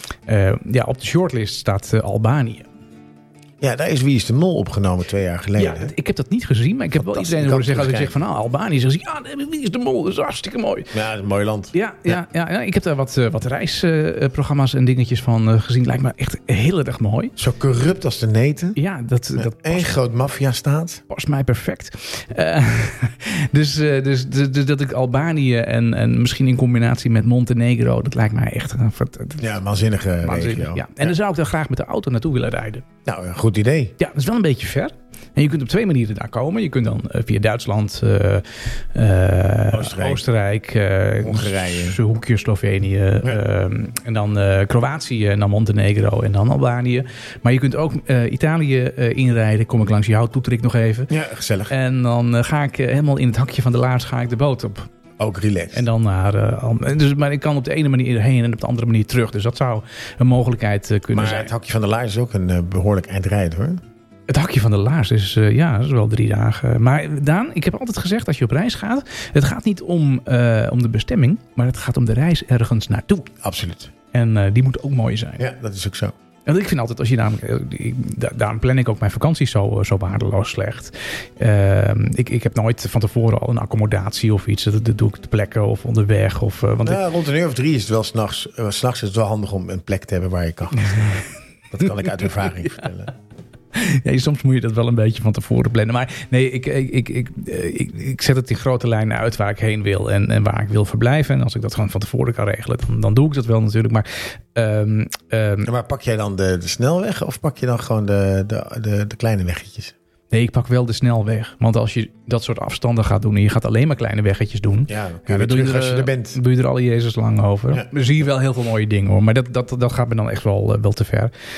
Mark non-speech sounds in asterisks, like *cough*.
eh, eh, ja, op de shortlist staat eh, Albanië. Ja, daar is Wie is de Mol opgenomen twee jaar geleden. Ja, hè? ik heb dat niet gezien, maar ik heb wel Fantastisch, iedereen horen kan zeggen... als ik ik zeg van nou, Albanië, zeggen ze... ja, nee, wie is de mol? Dat is hartstikke mooi. ja, dat is een mooi land. Ja, ja, ja, ja, ik heb daar wat, eh, wat reisprogramma's en dingetjes van eh, gezien. Lijkt me echt heel erg mooi. Zo corrupt als de neten. Ja, dat, dat Eén groot maffiastaat. past mij perfect. Eh, *laughs* dus, eh, dus, dus, dus dat ik Albanië en, en misschien in combinatie met Montenegro, dat lijkt mij echt een fant- Ja, een waanzinnige waanzinnig, regio. Ja. En dan zou ik daar graag met de auto naartoe willen rijden. Nou, een goed idee. Ja, dat is wel een beetje ver. En je kunt op twee manieren daar komen. Je kunt dan eh, via Duitsland, eh, eh, Oostenrijk. Oostenrijk, eh, Hongarije. S- hoekje Slovenië ehm, en dan eh, Kroatië en dan Montenegro en dan Albanië. Maar je kunt ook eh, Italië eh, inrijden. Kom ik langs jou, toeter ik nog even. Ja, gezellig. En dan eh, ga ik eh, helemaal in het hakje van de laars ga ik de boot op. Ook relaxed. En dan naar. eh, Am- en dus, maar ik kan op de ene manier heen en op de andere manier terug. Dus dat zou een mogelijkheid eh, kunnen maar zijn. dus het hakje van de laars is ook een eh, behoorlijk eindrijd hoor. Het hakje van de laars is, eh, ja, dat is wel drie dagen. Maar Daan, ik heb altijd gezegd als je op reis gaat, het gaat niet om, eh, om de bestemming, maar het gaat om de reis ergens naartoe. Absoluut. En eh, die moet ook mooi zijn. Ja, dat is ook zo. En ik vind altijd, als je namelijk, eh, ik- da- daarom plan ik ook mijn vakanties zo, eh, zo waardeloos slecht. Ehm, ik, ik heb nooit van tevoren al een accommodatie of iets. Dat, dat doe ik te plekken of onderweg. Of, eh, want ik- Nou, rond een uur of drie is het wel s'nachts. nachts s'nachts is het wel handig om een plek te hebben waar je *laughs* kan gaan slapen. Dat kan ik uit ervaring vertellen. *laughs* Nee, soms moet je dat wel een beetje van tevoren plannen. Maar nee, ik, ik, ik, ik, eh, ik, ik zet het in grote lijnen uit waar ik heen wil en, en waar ik wil verblijven. En als ik dat gewoon van tevoren kan regelen, dan, dan doe ik dat wel natuurlijk. Maar ehm, ehm, Ja, Maar pak jij dan de, de snelweg of pak je dan gewoon de, de, de, de kleine weggetjes? nee, ik pak wel de snelweg. Want als je dat soort afstanden gaat doen en je gaat alleen maar kleine weggetjes doen. Ja, dan kun Ja, je dan weer doe je, terug er, als je er eh, bent. doe je er alle Jezus lang over. Ja. Dan zie je wel heel veel mooie dingen hoor. Maar dat, dat, dat gaat me dan echt wel, eh, wel te ver.